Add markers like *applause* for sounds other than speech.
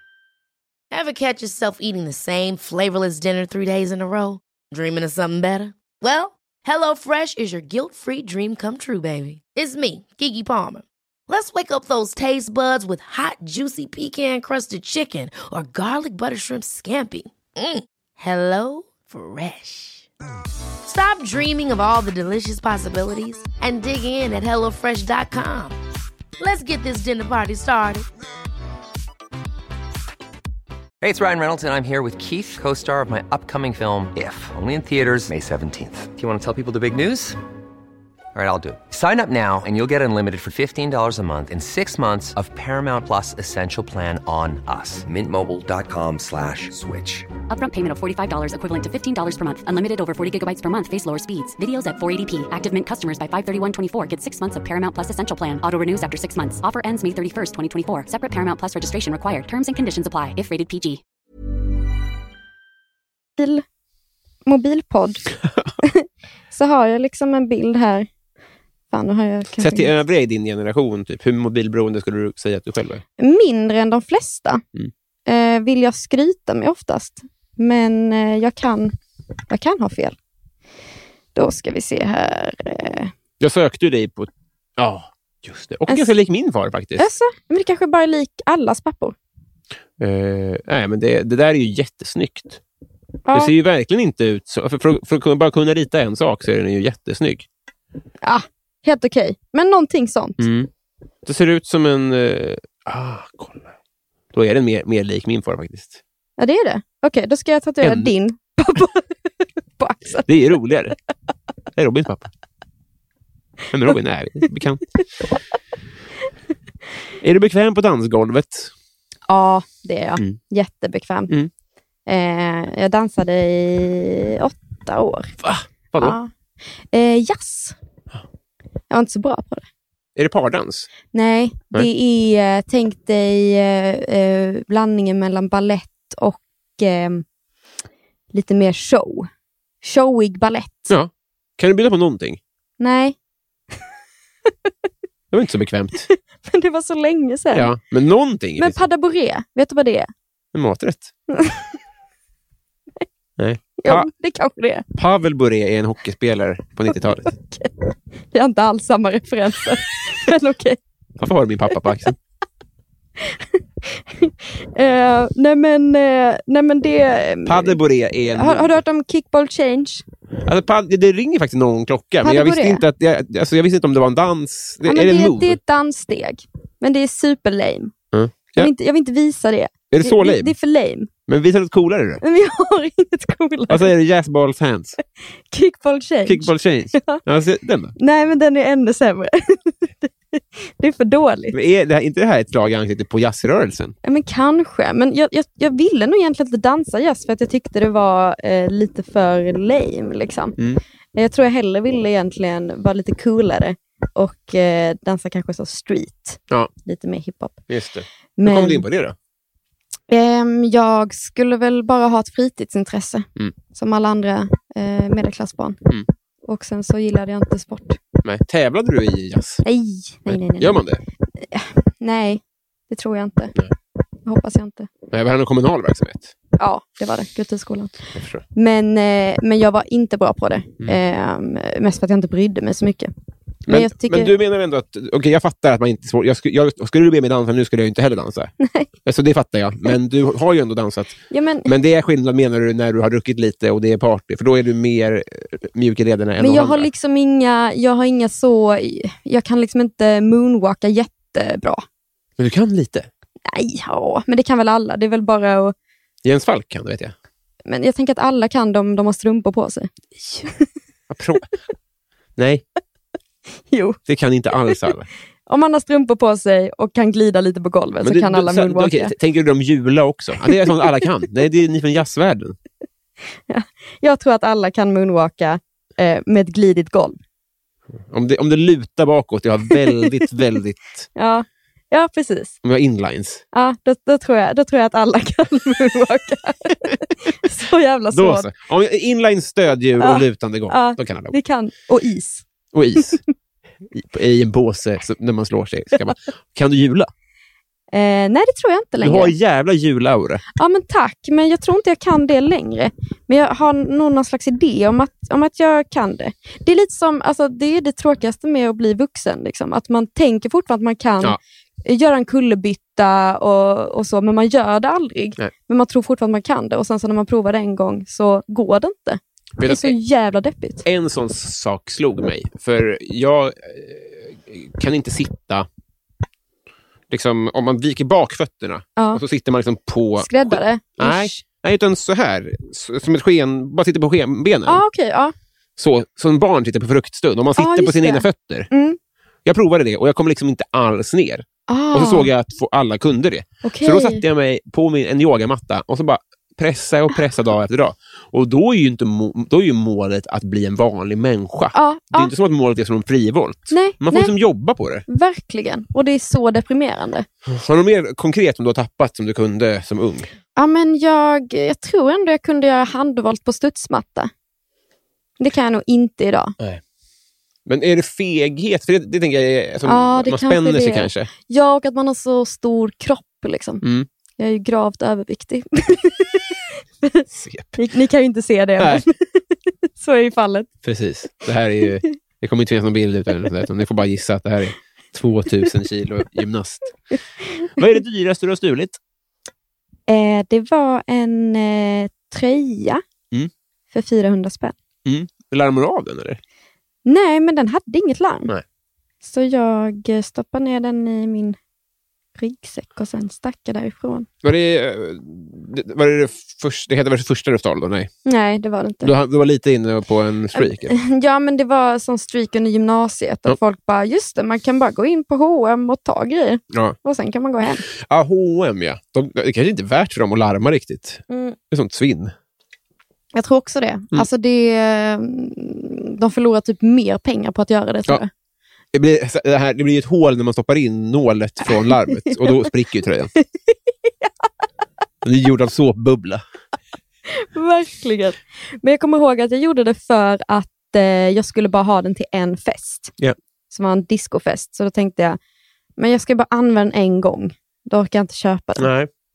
Ever catch yourself eating the same flavorless dinner three days in a row? Dreaming of something better? Well, HelloFresh is your guilt free dream come true, baby. It's me, Kiki Palmer. Let's wake up those taste buds with hot, juicy pecan crusted chicken or garlic butter shrimp scampi. Mm. Hello Fresh. Stop dreaming of all the delicious possibilities and dig in at HelloFresh.com. Let's get this dinner party started. Hey, it's Ryan Reynolds, and I'm here with Keith, co star of my upcoming film, If, only in theaters, May 17th. Do you want to tell people the big news? All right, I'll do it. Sign up now and you'll get unlimited for $15 a month in six months of Paramount Plus Essential Plan on us. Mintmobile.com slash switch. Upfront payment of $45 equivalent to $15 per month. Unlimited over 40 gigabytes per month. Face lower speeds. Videos at 480p. Active Mint customers by 531.24 get six months of Paramount Plus Essential Plan. Auto renews after six months. Offer ends May 31st, 2024. Separate Paramount Plus registration required. Terms and conditions apply if rated PG. mobil, *laughs* mobilpodd *laughs* så har jag liksom en bild här. Fan, nu har jag kanske Sett till inte- övriga i din generation, typ, hur mobilberoende skulle du säga att du själv är? Mindre än de flesta Mm. eh, vill jag skryta med oftast. Men eh, jag, kan, jag kan ha fel. Då ska vi se här. Eh, Jag sökte ju dig på... Ja, just det. Och Alltså- ganska lik min far faktiskt. alltså, men det kanske bara är lik allas pappor. Eh, nej, men det, det där är ju jättesnyggt. Det Ja, ser ju verkligen inte ut så. För, för, för att kunna- bara kunna rita en sak så är den ju jättesnygg. helt okej. Men någonting sånt. Det ser ut som en... eh, ah, kolla. Då är den mer, mer lik min far faktiskt. Ja, det är det. Okej, då ska jag tatuera En- din pappa *laughs* på axeln. Det är roligare. Det är Robins pappa. Men Robin är bekant. Är du bekväm på dansgolvet? Ja, det är jag. Mm. Jättebekväm. Mm. Eh, jag dansade i åtta år. Vadå? Ja. Eh, jazz. Jag var inte så bra på det. Är det pardans? Nej, Nej. det är, eh, tänk dig eh, eh, blandningen mellan ballett och eh, lite mer show. Showig ballett. Ja. Kan du bjuda på någonting? Nej, *laughs* Det var inte så bekvämt. men det var så länge sedan. Ja, men någonting. Men finns det. pada bourrée, vet du vad det är? En maträtt. Jo, Pa- det kanske det är. Pavel Bure är en hockeyspelare på 90-talet. Vi har inte alls samma referenser. *laughs* men okej. Varför har du min pappa på *laughs* axeln? Eh, nej, men, eh, nej, men det... Pavel Bure är en... Har, har du hört om kickball change? Alltså, pa- det- det ringer faktiskt någon klocka, men Pavel jag visste, Bure. inte att jag, alltså, jag visste inte om det var en dans. Det, Ja, men är det en det, move? det är ett danssteg, men det är super lame. Mm. Jag, Ja. vill inte, jag vill inte visa det. är det så Det, lame? det är för lame. *laughs* Men visa något coolare då. Men vi har inget coolare. Vad säger du? Jazzballs *laughs* hands? Kickball change. Kickball change? Ja, se, den då. Nej, men den är ännu sämre. *laughs* det är för dåligt. Men är det här, inte det här ett slag i ansiktet på jazzrörelsen? Ja, men kanske, men jag, jag, jag ville nog egentligen inte dansa jazz för att jag tyckte det var eh, lite för lame. Liksom. Mm. Jag tror jag hellre ville egentligen vara lite coolare och eh, dansa kanske så street. Ja. Lite mer hiphop. Just det. Hur Men, kom du in på det då? Ehm, jag skulle väl bara ha ett fritidsintresse, Mm. som alla andra eh, medelklassbarn. Mm. Och sen så gillade jag inte sport. Nej. Tävlade du i jazz? Nej, nej, nej. Nej, Gör man det? nej det tror jag inte. Nej. Det hoppas jag inte. Nej, var det någon kommunal verksamhet? Ja, det var det. Kulturskolan. Jag förstår. Men, eh, men jag var inte bra på det. Mm. Ehm, mest för att jag inte brydde mig så mycket. Men, Men, men, jag tycker... du menar ändå att, okej jag fattar att man inte, jag, sku- jag, skulle du be mig dansa nu skulle jag ju inte heller *laughs* dansa. Nej. Alltså det fattar jag, men du har ju ändå dansat. ja, men, Men det är skillnad menar du när du har druckit lite och det är party, för då är du mer eh, mjuk i lederna än men de jag andra. har liksom inga, jag har inga så... Jag kan liksom inte moonwalka jättebra. Men du kan lite. Nej, ja, men det kan väl alla. Det är väl bara att Jens Falk kan det vet jag. Men jag tänker att alla kan de, de har strumpor på sig. Vad pro- *laughs* Nej, *laughs* Jo. det kan inte alls *laughs* alla. Om man har strumpor på sig och kan glida lite på golvet så du- kan du- alla så- moonwalka. okej, t- Tänker du om Jula också? Ja, det är sånt alla kan. Nej, det är ni från jazzvärlden. Jag tror att alla kan moonwalka eh, med ett glidigt golv. Om det, om det lutar bakåt, jag har *laughs* väldigt, väldigt... Ja, ja precis. Om jag har inlines, Ja, då, då, tror jag, då tror jag att alla *laughs* kan moonwalka. *laughs* så jävla då svårt. så. Om jag- Inlines, stödhjul Alltså, Ja. och lutande gång, Ja. då kan alla gå. Vi kan. Och is. och is i, i en påse så, när man slår sig. Ska man, kan du jula? Eh, nej, det tror jag inte Du längre. har jävla julaura. Ja, men tack. Men jag tror inte jag kan det längre. Men jag har nog någon slags idé om att, om att jag kan det. Det är lite som, alltså, det är det tråkigaste med att bli vuxen. Liksom. Att man tänker fortfarande att man kan Ja. göra en kullerbytta och, och så, men man gör det aldrig. Nej. Men man tror fortfarande att man kan det och sen så när man provar det en gång så går det inte. Vet det är att- så jävla deppigt. En sån sak slog mig, för jag eh, kan inte sitta... Liksom, om man viker bak fötterna Ja. och så sitter man liksom på... Skräddare? Nej, Ish. nej, utan så här. S- Som ett sken, bara sitter på skenbenen. Ja, Ah, okej. ja. Så, som barn sitter på fruktstund. Om man Ja, sitter på just sina det. egna fötter. Mm. Jag provade det och jag kom liksom inte alls ner. Ah, Och så såg jag att få- alla kunde det. okej. Så då satte jag mig på min, en yogamatta och så bara pressade och pressade dag efter dag. Och då är ju, inte må, då är ju målet att bli en vanlig människa. Ja, Det är ja. inte som att målet är som en frivolt. Ah, Nej, Man får nej. liksom jobba på det. Verkligen. Och det är så deprimerande. Har du något mer konkret som du har tappat som du kunde som ung? Ja, men jag, jag tror ändå jag kunde göra handvolt på studsmatta. Det kan jag nog inte idag. Men är det feghet? För det, det tänker jag är, som, Ja, det man kanske spänner sig det. *laughs* kanske. Jag och att man har så stor kropp. Liksom. Mm. Jag är ju *laughs* gravt överviktig. Sep. Ni, ni kan ju inte se det, Nej. men *laughs* så är ju fallet. Precis. Det här är ju... Det kommer inte finnas någon bild ut eller något sånt där, utan ni får bara gissa att det här är 2000 kilo *laughs* gymnast. Vad är det dyraste du har stulit? Eh, det var en eh, tröja Mm. för 400 spänn. Larmar du av den eller? Nej, men den hade inget larm. Nej. Så jag eh, stoppade ner den i min ryggsäck och sen stack jag därifrån. Var det, eh, det- var det, det, först, det heter väl första du stal då? Nej. Nej, det var det inte. Du, ha- du var lite inne på en streak. eller? *laughs* Ja, men det var sån streak under gymnasiet. Och Ja. Folk bara, just det, man kan bara gå in på H&M och ta grejer. Ja. Och sen kan man gå hem. Ah, H&M ja. De, det kanske inte är värt för dem att larma riktigt. Det är sånt svinn. Mm, Jag tror också det. Mm. Alltså det de förlorar typ mer pengar på att göra det, tror Ja. jag. Det blir, så- det, här, det blir ju ett hål när man stoppar in nålet från larmet och då spricker ju *laughs* tröjan. Den är gjord av såpbubbla. Verkligen. Men jag kommer ihåg att jag gjorde det för att eh, jag skulle bara ha den till en fest. Ja. Som var en discofest. Så då tänkte jag, men jag ska bara använda den en gång. Då orkar jag inte köpa den. Nej.